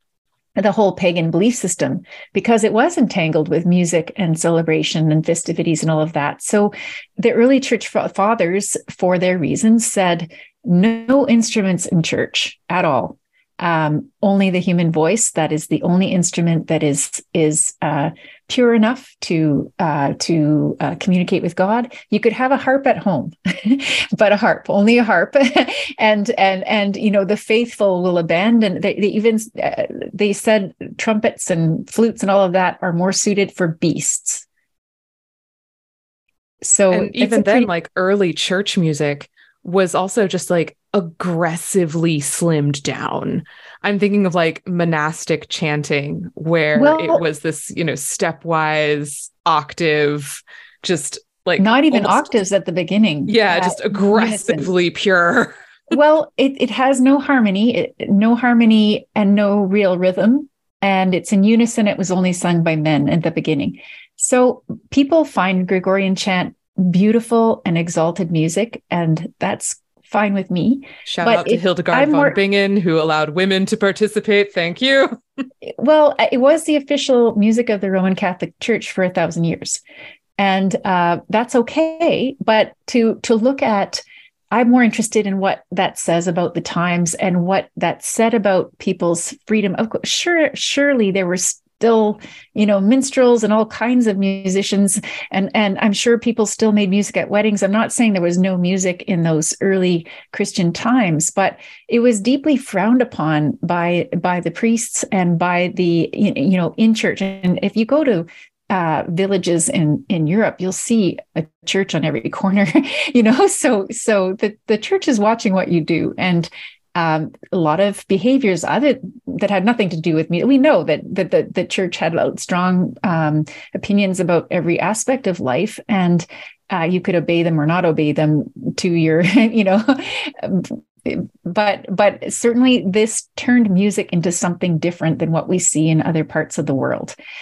the whole pagan belief system, because it was entangled with music and celebration and festivities and all of that. So the early church fathers, for their reasons, said no instruments in church at all um, only the human voice that is the only instrument that is is uh, pure enough to uh, to uh, communicate with God. You could have a harp at home, but a harp, only a harp, and and and you know the faithful will abandon. They, they even uh, they said trumpets and flutes and all of that are more suited for beasts. So and even then, pretty- like early church music was also just like aggressively slimmed down. I'm thinking of like monastic chanting where well, it was this, you know, stepwise octave, just like not even almost, octaves at the beginning. Yeah, just aggressively unison. pure. well, it, it has no harmony, it, no harmony and no real rhythm. And it's in unison. It was only sung by men at the beginning. So people find Gregorian chant beautiful and exalted music, and that's fine with me. Shout but out to Hildegard I'm von more, Bingen, who allowed women to participate. Thank you. well, it was the official music of the Roman Catholic Church for a thousand years, and uh, that's okay. But to to look at, I'm more interested in what that says about the times and what that said about people's freedom. Of course, sure, surely there was still you know minstrels and all kinds of musicians. And and i'm sure people still made music at weddings. I'm not saying there was no music in those early christian times but it was deeply frowned upon by by the priests and by the you know in church. And if you go to uh, villages in in Europe, you'll see a church on every corner. you know, so so the the church is watching what you do, and um, a lot of behaviors other that had nothing to do with me. We know that that the, the church had strong um, opinions about every aspect of life, and uh, you could obey them or not obey them to your, you know. but but certainly this turned music into something different than what we see in other parts of the world